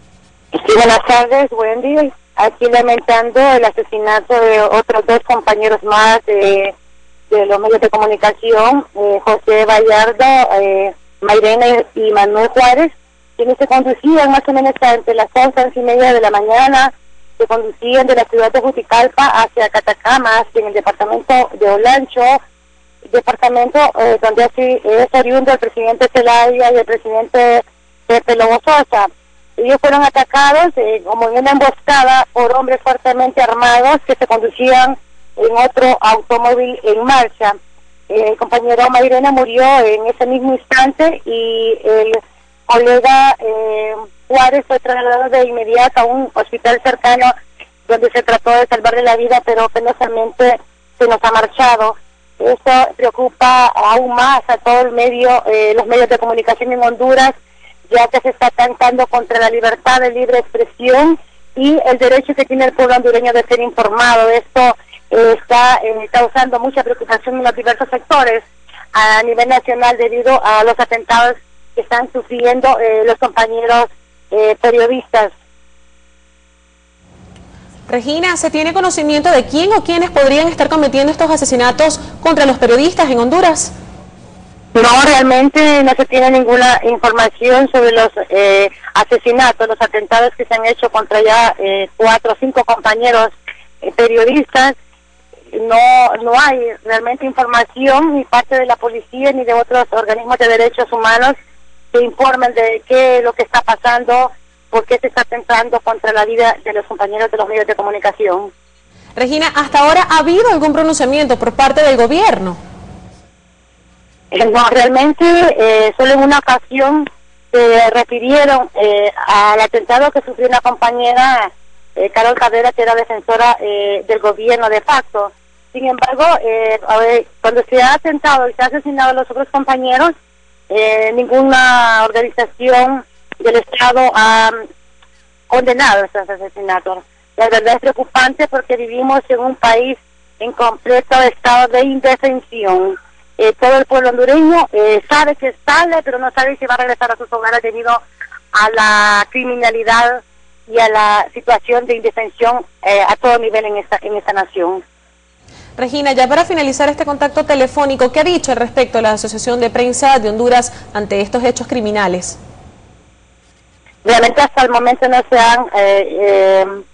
Sí, buenas tardes, buen. Aquí lamentando el asesinato de otros dos compañeros más de de los medios de comunicación, eh, José Vallardo, eh, Mairena y Manuel Juárez, quienes se conducían más o menos entre las once y media de la mañana, se conducían de la ciudad de Juticalpa hacia Catacamas, en el departamento de Olancho, departamento eh, donde así es oriundo el presidente Zelaya y el presidente Pepe Lobo Sosa. Ellos fueron atacados como en una emboscada por hombres fuertemente armados que se conducían en otro automóvil en marcha. El compañero Mairena murió en ese mismo instante y el colega eh, Juárez fue trasladado de inmediato a un hospital cercano donde se trató de salvarle la vida, pero penosamente se nos ha marchado. Esto preocupa aún más a todo el medio, eh, los medios de comunicación en Honduras, ya que se está atentando contra la libertad de libre expresión y el derecho que tiene el pueblo hondureño de ser informado. Esto está eh, causando mucha preocupación en los diversos sectores a nivel nacional debido a los atentados que están sufriendo eh, los compañeros eh, periodistas. Regina, ¿se tiene conocimiento de quién o quiénes podrían estar cometiendo estos asesinatos contra los periodistas en Honduras? No, realmente no se tiene ninguna información sobre los asesinatos, los atentados que se han hecho contra ya cuatro o cinco compañeros periodistas no, no hay realmente información ni parte de la policía ni de otros organismos de derechos humanos que informen de qué es lo que está pasando, por qué se está atentando contra la vida de los compañeros de los medios de comunicación. Regina, ¿hasta ahora ha habido algún pronunciamiento por parte del gobierno? Eh, no, realmente eh, solo en una ocasión se refirieron eh, al atentado que sufrió una compañera, Carol Cadera, que era defensora del gobierno de facto. Sin embargo, eh, cuando se ha atentado y se ha asesinado a los otros compañeros, eh, ninguna organización del Estado ha condenado estos asesinatos. La verdad es preocupante porque vivimos en un país en completo estado de indefensión. Eh, todo el pueblo hondureño sabe que sale, pero no sabe si va a regresar a sus hogares debido a la criminalidad y a la situación de indefensión a todo nivel en esta, en esta nación. Regina, ya para finalizar este contacto telefónico, ¿qué ha dicho al respecto la Asociación de Prensa de Honduras ante estos hechos criminales? Realmente hasta el momento no se han eh, eh,